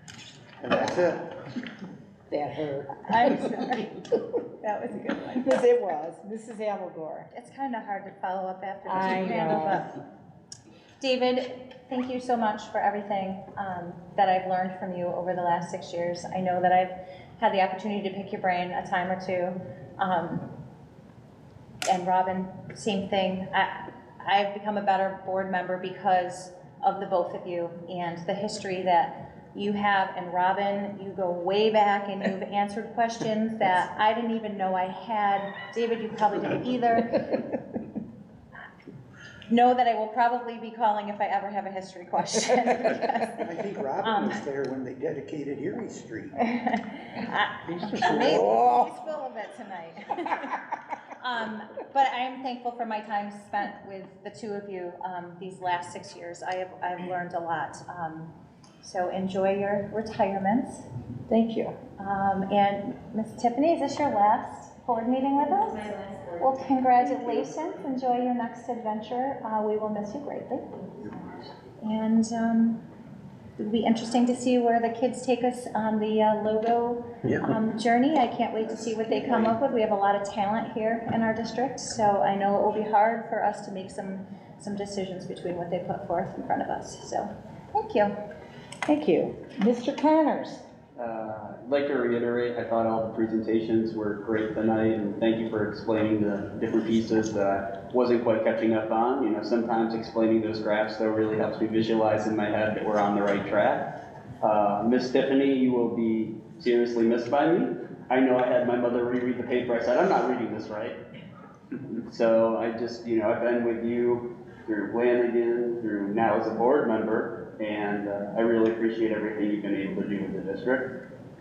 And that's it. That hurt. I'm sorry. That was a good one. Yes, it was. Mrs. Alagore. It's kind of hard to follow up after I Mr. Crandall, know. but. David, thank you so much for everything um, that I've learned from you over the last six years. I know that I've had the opportunity to pick your brain a time or two. Um, And Robin, same thing. I, I've become a better board member because of the both of you and the history that you have. And Robin, you go way back and you've answered questions that I didn't even know I had. David, you probably didn't either. Know that I will probably be calling if I ever have a history question. I think Robin was there when they dedicated Erie Street. Maybe, he's Oh. full of it tonight. Um, but I am thankful for my time spent with the two of you, um, these last six years. I have, I've learned a lot. Um, so enjoy your retirements. Thank you. Um, and Miss Tiffany, is this your last board meeting with us? Well, congratulations. Enjoy your next adventure. Uh, we will miss you greatly. And, um, it'll be interesting to see where the kids take us on the uh, logo um, journey. I can't wait to see what they come up with. We have a lot of talent here in our district, so I know it will be hard for us to make some, some decisions between what they put forth in front of us. So, thank you. Thank you. Mr. Connors? Uh, I'd like to reiterate, I thought all the presentations were great tonight, and thank you for explaining the different pieces that I wasn't quite catching up on. You know, sometimes explaining those graphs, though, really helps me visualize in my head that we're on the right track. Uh, Miss Tiffany, you will be seriously missed by me. I know I had my mother reread the paper, I said, I'm not reading this right. So I just, you know, I've been with you through Lanigan, through now as a board member, and uh, I really appreciate everything you've been able to do with the district.